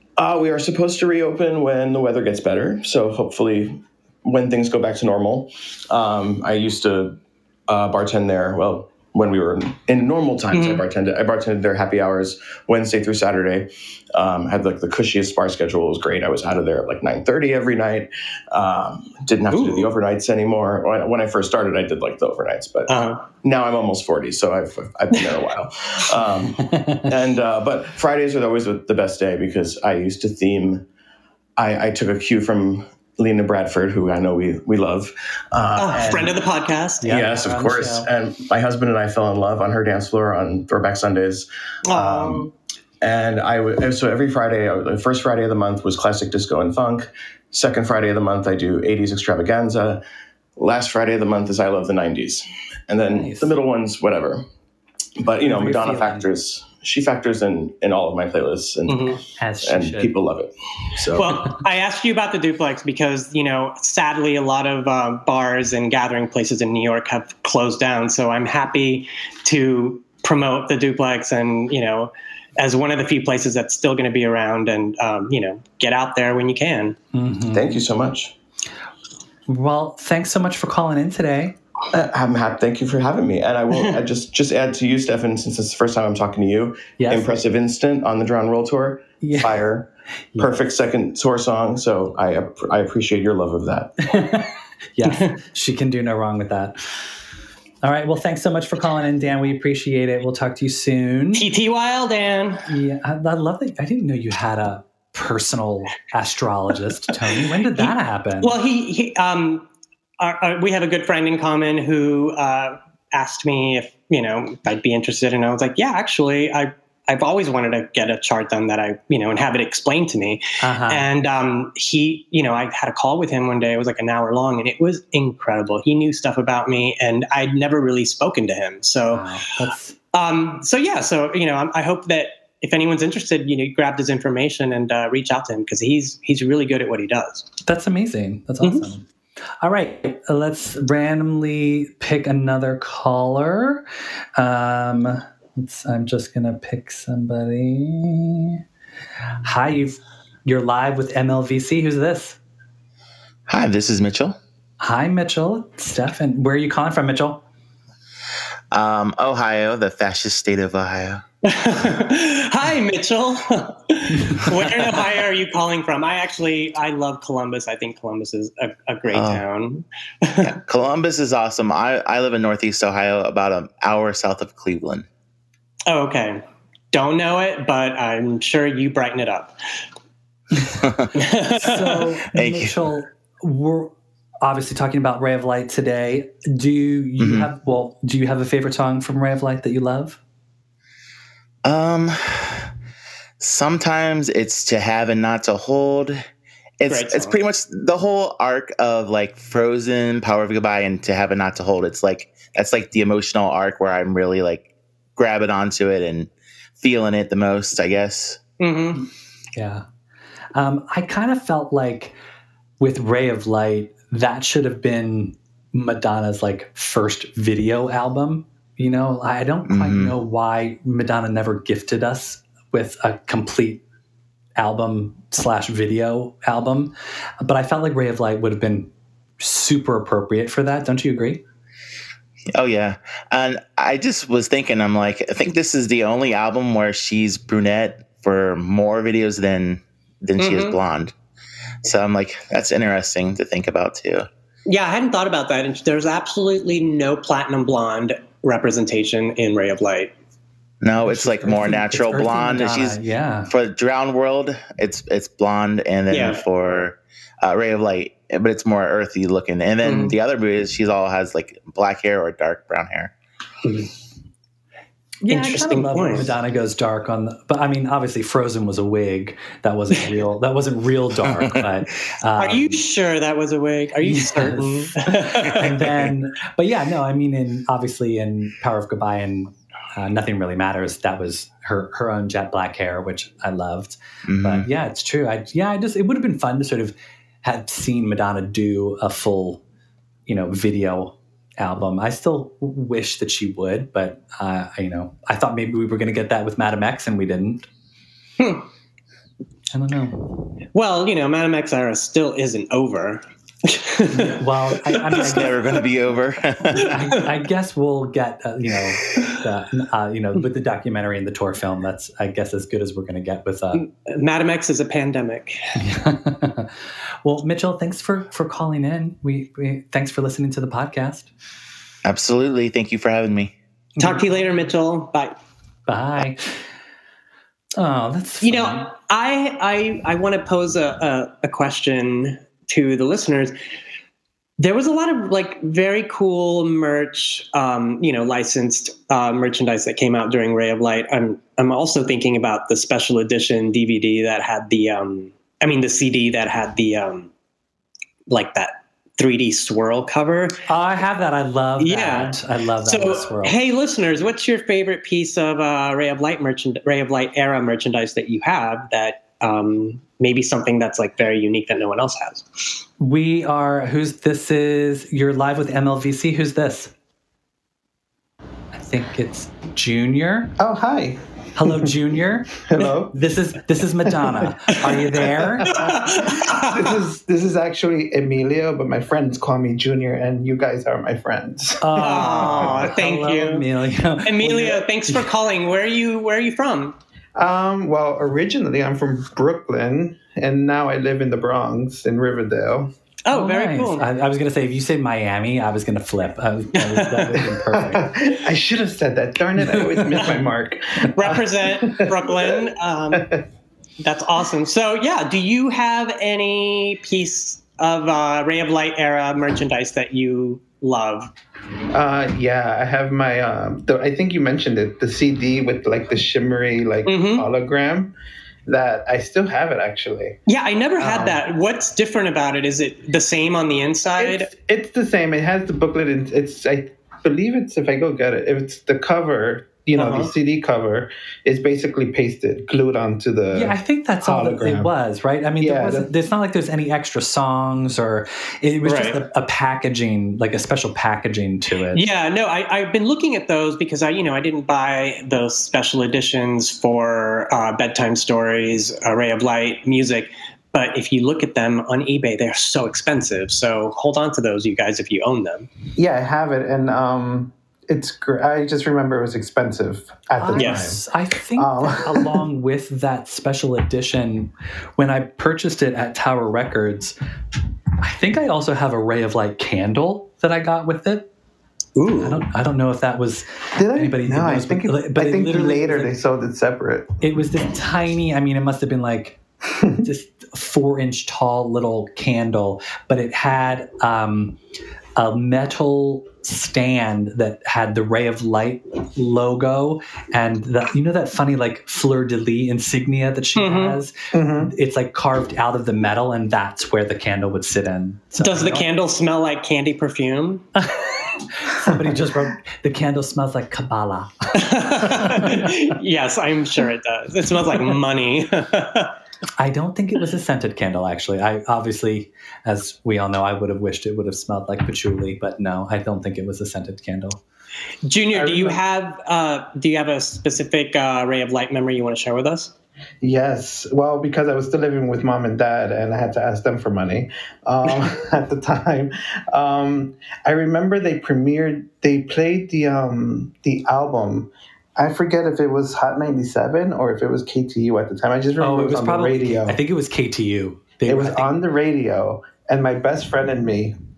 Uh, we are supposed to reopen when the weather gets better. So hopefully, when things go back to normal. Um, I used to uh, bartend there. Well, when we were in normal times. Mhm. I bartended. I bartended their happy hours Wednesday through Saturday. Um, had like the cushiest bar schedule. It was great. I was out of there at like nine thirty every night. Um, didn't have to do the overnights anymore. When, when I first started, I did like the overnights, but Uh, now I'm almost forty, so I've I've been there a while. Um, and uh, but Fridays are always the best day because I used to theme. I, I took a cue from Lena Bradford, who I know we we love. Uh, oh, and- friend of the podcast. yes, of course. And my husband and I fell in love on her dance floor on Throwback Sundays. Um, And I would so every Friday, the first Friday of the month was classic disco and funk. Second Friday of the month, I do 80s extravaganza. Last Friday of the month is I love the 90s, and then Nice. the middle ones, whatever. But you know, Whatever Madonna feeling. factors. She factors in in all of my playlists, and mhm. As and should. people love it. So Well, I asked you about the duplex because you know, sadly, a lot of uh, bars and gathering places in New York have closed down. So I'm happy to promote the duplex, and you know, as one of the few places that's still going to be around, and um, you know, get out there when you can. Mhm. thank you so much. Well, thanks so much for calling in today. Uh, I'm happy. Thank you for having me. And I will I just just add to you, Stefan, since it's the first time I'm talking to you. Yes. Impressive instant on the Drowned World tour. Yeah. Fire. Perfect second tour song. So I I appreciate your love of that. yeah, she can do no wrong with that. All right. Well, thanks so much for calling in, Dan. We appreciate it. We'll talk to you soon. TT Wild, Dan. Yeah, I, I love that. I didn't know you had a personal astrologist, Tony. When did that happen? Well, he, he um, our, our, we have a good friend in common who uh, asked me if you know if I'd be interested, and I was like, yeah, actually, I I've always wanted to get a chart done that I you know and have it explained to me. uh-huh. And um, he, you know, I had a call with him one day. It was like an hour long, and it was incredible. He knew stuff about me, and I'd never really spoken to him. So, Wow, um, so yeah, so you know, I, I hope that if anyone's interested, you know, grab his information and uh, reach out to him because he's he's really good at what he does. that's amazing. That's Mhm. awesome. All right, let's randomly pick another caller. Um, let's, I'm just gonna pick somebody. Hi, you've, you're live with MLVC. Who's this? Hi, this is Mitchell. Hi, Mitchell. Stefan. Where are you calling from, Mitchell? Um, Ohio, the fascist state of Ohio. Hi, Mitchell. Where in Ohio are you calling from? I actually I love Columbus. I think Columbus is a, a great Oh. town. Columbus is awesome. I, I live in Northeast Ohio, about an hour south of Cleveland. Oh, okay. Don't know it, but I'm sure you brighten it up. So, Thank you. Mitchell, we're obviously talking about Ray of Light today. Do you Mhm. have well? Do you have a favorite song from Ray of Light that you love? Um, sometimes it's to have and not to hold. It's it's pretty much the whole arc of like Frozen, Power of Goodbye, and to have and not to hold. It's like that's like the emotional arc where I'm really like grabbing onto it and feeling it the most. I guess. hmm Yeah. Um, I kind of felt like with Ray of Light, that should have been Madonna's like first video album. You know, I don't quite Mhm. know why Madonna never gifted us with a complete album slash video album, but I felt like Ray of Light would have been super appropriate for that. Don't you agree? Oh yeah, and I just was thinking, I'm like, I think this is the only album where she's brunette for more videos than than she is Mhm. blonde. So I'm like, that's interesting to think about too. Yeah, I hadn't thought about that. And there's absolutely no platinum blonde representation in Ray of Light. No, it's like more natural blonde. Madonna, She's yeah. for Drowned World, it's it's blonde, and then Yeah. for uh, Ray of Light, but it's more earthy looking. And then Mhm. the other movies, she's all has like black hair or dark brown hair. Yeah, I kind of Interesting love when point. Madonna goes dark on the. But I mean, obviously, Frozen was a wig. That wasn't real. that wasn't real dark. But um, Are you sure that was a wig? Are you yes. certain? and then, but yeah, no, I mean, in obviously in Power of Goodbye and uh, Nothing Really Matters, that was her her own jet black hair, which I loved. Mhm. But yeah, it's true. I yeah, I just it would have been fun to sort of have seen Madonna do a full, you know, video album. I still wish that she would, but uh, you know, I thought maybe we were going to get that with Madame X, and we didn't. Hmm. I don't know. well, you know, Madame X era still isn't over. well, I, I mean, it's never going to be over. I, I, guess we'll get uh, you know, the, uh, you know, with the documentary and the tour film. That's I guess as good as we're going to get with. Uh, Madame X is a pandemic. well, Mitchell, thanks for for calling in. We, we thanks for listening to the podcast. Absolutely, thank you for having me. Talk to you later, Mitchell. Bye. Bye. Oh, that's fun. you know, I I I want to pose a, a, a question to the listeners there was a lot of like very cool merch, um, you know, licensed uh, merchandise that came out during Ray of Light. I'm I'm also thinking about the special edition DVD that had the, um, I mean, the CD that had the, um, like that 3D swirl cover. Oh, I have that. I love yeah. that. I love that so, swirl. Hey, listeners, what's your favorite piece of uh, Ray of Light merchand- Ray of Light era merchandise that you have that um, maybe something that's like very unique that no one else has. We are who's this is you're live with MLVC. Who's this? I think it's Junior. Oh hi. Hello, Junior. Hello. This is this is Madonna. Are you there? this is this is actually Emilio, but my friends call me Junior, and you guys are my friends. Oh, thank hello, you, Emilio. Emilio, thanks for calling. Where are you? Where are you from? Um, well, originally I'm from Brooklyn, and now I live in the Bronx in Riverdale. Oh, very nice. cool. I, I was going to say, if you say Miami, I was going to flip. I was, I was, that would have been perfect. I should have said that. Darn it, I always miss my mark. Represent Brooklyn. Um, that's awesome. So, yeah, do you have any piece of uh, Ray of Light era merchandise that you love? Uh, yeah, I have my. Um, the, I think you mentioned it. The CD with like the shimmery like Mhm. hologram. That I still have it actually. Yeah, I never had Um, that. What's different about it? Is it the same on the inside? It's, it's the same. It has the booklet. And it's I believe it's if I go get it. If it's the cover, you know, Uh-huh. the CD cover is basically pasted, glued onto the. Yeah, I think that's all that it was, right? I mean, Yeah, there wasn't, it's not like there's any extra songs or it was Right. just a, a packaging, like a special packaging to it. Yeah, no, I, I've been looking at those because I, you know, I didn't buy those special editions for uh, bedtime stories, Ray of Light, music. But if you look at them on eBay, they're so expensive. So hold on to those, you guys, if you own them. Yeah, I have it, and um, it's. I just remember it was expensive at the I, time. Yes. I think Um. along with that special edition, when I purchased it at Tower Records, I think I also have a Ray of Light candle that I got with it. Ooh. I don't, I don't know if that was Did I? anybody no, I think. but- It, but I think later was they sold it separate. it was this tiny i mean it must have been like just four inch tall little candle but it had um, a metal stand that had the ray of light logo and the, you know that funny like fleur de lis insignia that she Mhm. has Mhm. it's like carved out of the metal and that's where the candle would sit in So, Does the know, candle smell like candy perfume? somebody just wrote the candle smells like kabbalah yes, I'm sure it does. It smells like money. I don't think it was a scented candle, actually. I obviously, as we all know, I would have wished it would have smelled like patchouli, but no, I don't think it was a scented candle. Junior, do you have uh, do you have a specific uh, ray of light memory you want to share with us? Yes. Well, because I was still living with mom and dad, and I had to ask them for money um, at the time. Um, I remember they premiered. They played the um, the album. I forget if it was Hot 97 or if it was KTU at the time. I just remember Oh, it was, on the radio. I think it was KTU. They, it was think- on the radio, and my best friend and me,